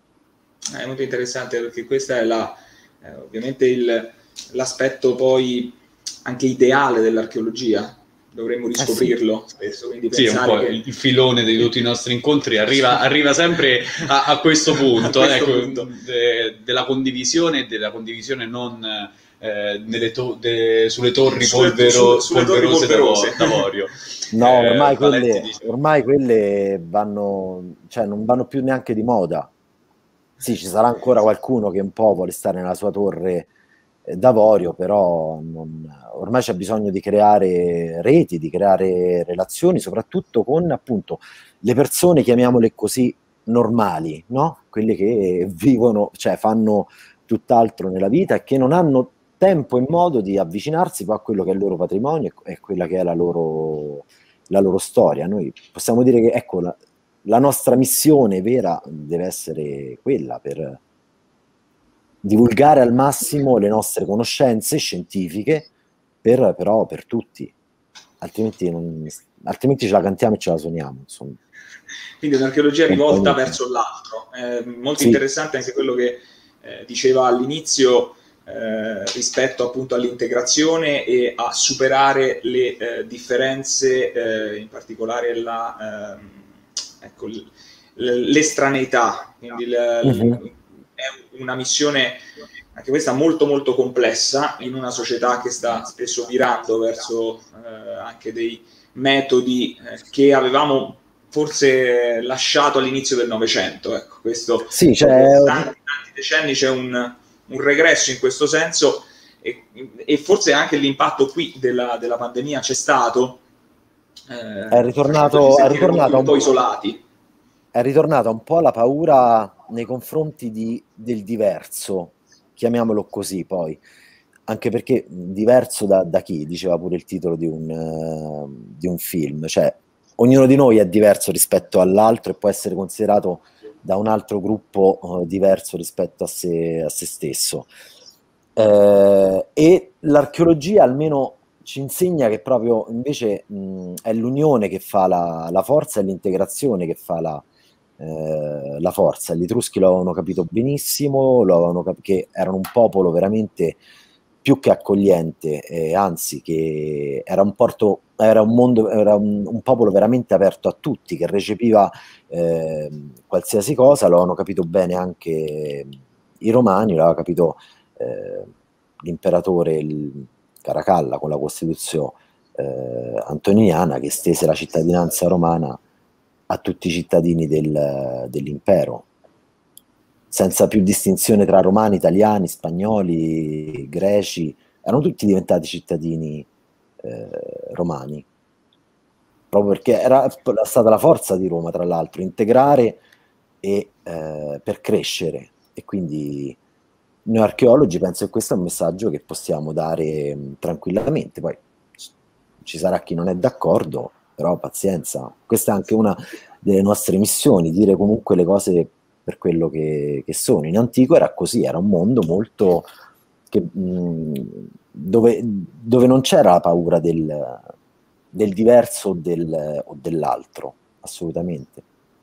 È molto interessante perché questa è la, eh, ovviamente il, l'aspetto poi anche ideale dell'archeologia, dovremmo riscoprirlo eh sì. spesso. Quindi sì, un po' che... il filone di tutti i nostri incontri arriva, arriva sempre a, a, questo punto, a questo ecco, punto. De, della condivisione e della condivisione non eh, to- de- sulle torri sulle, polvero- su, sulle polverose, polverose. d'avorio. No, eh, ormai, quelle, ormai quelle vanno, cioè non vanno più neanche di moda. Sì, ci sarà ancora qualcuno che un po' vuole stare nella sua torre d'avorio, però non, ormai c'è bisogno di creare reti, di creare relazioni, soprattutto con appunto le persone, chiamiamole così, normali, no? Quelle che vivono, cioè fanno tutt'altro nella vita e che non hanno tempo e modo di avvicinarsi poi a quello che è il loro patrimonio e quella che è la loro, la loro storia. Noi possiamo dire che ecco, la, la nostra missione vera deve essere quella per divulgare al massimo le nostre conoscenze scientifiche, per, però per tutti, altrimenti, non, altrimenti ce la cantiamo e ce la suoniamo. Insomma. Quindi un'archeologia rivolta verso l'altro. È molto sì. interessante anche quello che eh, diceva all'inizio eh, rispetto appunto all'integrazione e a superare le eh, differenze, eh, in particolare la, ehm, ecco, l'estraneità. Quindi il, uh-huh è una missione anche questa molto molto complessa in una società che sta spesso virando verso eh, anche dei metodi eh, che avevamo forse lasciato all'inizio del Novecento. Ecco, questo sì, cioè... tanti, tanti decenni c'è un, un, regresso in questo senso e, e, forse anche l'impatto qui della, della pandemia c'è stato. Eh, è ritornato, è ritornato un po' isolati. È ritornata un po' la paura nei confronti di, del diverso, chiamiamolo così poi, anche perché diverso da, da chi, diceva pure il titolo di un, uh, di un film, cioè ognuno di noi è diverso rispetto all'altro e può essere considerato da un altro gruppo uh, diverso rispetto a se, a se stesso. Eh, e l'archeologia almeno ci insegna che proprio invece mh, è l'unione che fa la, la forza e l'integrazione che fa la, eh, la forza. Gli Etruschi lo avevano capito benissimo, lo avevano cap- che erano un popolo veramente più che accogliente, eh, anzi che era un, porto, era un, mondo, era un, un popolo veramente aperto a tutti, che recepiva eh, qualsiasi cosa, lo avevano capito bene anche i romani, lo aveva capito eh, l'imperatore il Caracalla con la Costituzione eh, antoniana che stese la cittadinanza romana a tutti i cittadini del, dell'impero, senza più distinzione tra romani, italiani, spagnoli, greci, erano tutti diventati cittadini eh, romani, proprio perché era stata la forza di Roma, tra l'altro, integrare e, eh, per crescere. E quindi noi archeologi penso che questo è un messaggio che possiamo dare mh, tranquillamente, poi ci sarà chi non è d'accordo, però pazienza, questa è anche una delle nostre missioni, dire comunque le cose per quello che, che sono. In antico era così, era un mondo molto che, mh, dove, dove, non c'era la paura del, del diverso del, o dell'altro, assolutamente.